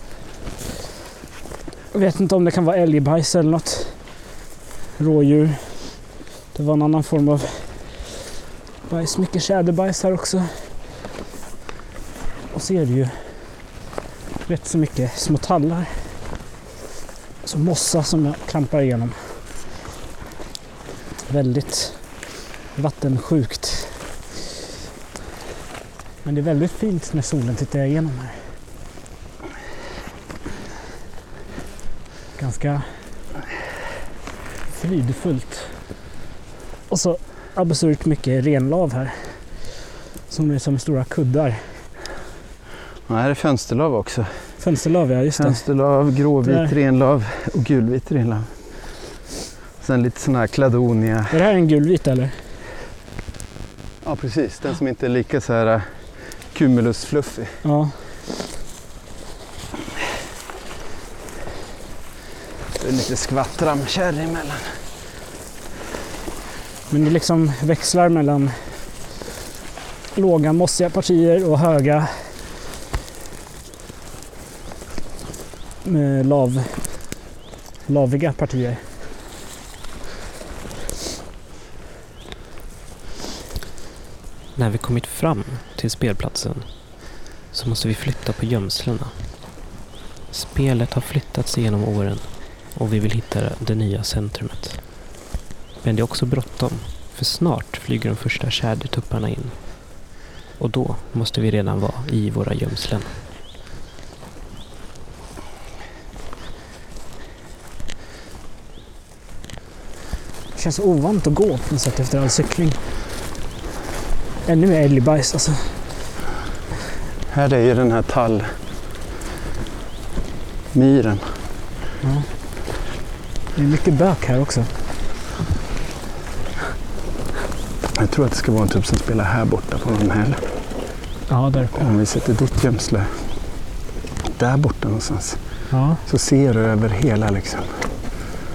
Jag vet inte om det kan vara älgbajs eller något. Rådjur. Det var en annan form av bajs. Mycket tjäderbajs här också. Och så är det ju rätt så mycket små tallar. Så mossa som jag klampar igenom. Väldigt vattensjukt. Men det är väldigt fint när solen tittar igenom här. Ganska fridfullt. Och så absurt mycket renlav här. Som är som stora kuddar. Ja, här är fönsterlav också. Fönsterlav ja, just det. Fönsterlav, gråvit Där. renlav och gulvit renlav. Sen lite sån här kladonia. Är det här en gulvit eller? Ja precis, den som inte är lika så här äh, cumulusfluffig. Ja. Det är lite skvattramkärr emellan. Men det liksom växlar mellan låga mossiga partier och höga med lav, laviga partier. När vi kommit fram till spelplatsen så måste vi flytta på gömslena. Spelet har flyttats genom åren och vi vill hitta det nya centrumet. Men det är också bråttom, för snart flyger de första tjädertupparna in. Och då måste vi redan vara i våra gömslen. Det känns ovant att gå på något sätt efter all cykling. Ännu mer älgbajs alltså. Här är ju den här tallmyren. Ja. Det är mycket bök här också. Jag tror att det ska vara en typ som spelar här borta på någon häll. Ja, där uppe. Om vi sätter ditt gömsle där borta någonstans Ja, så ser du över hela liksom.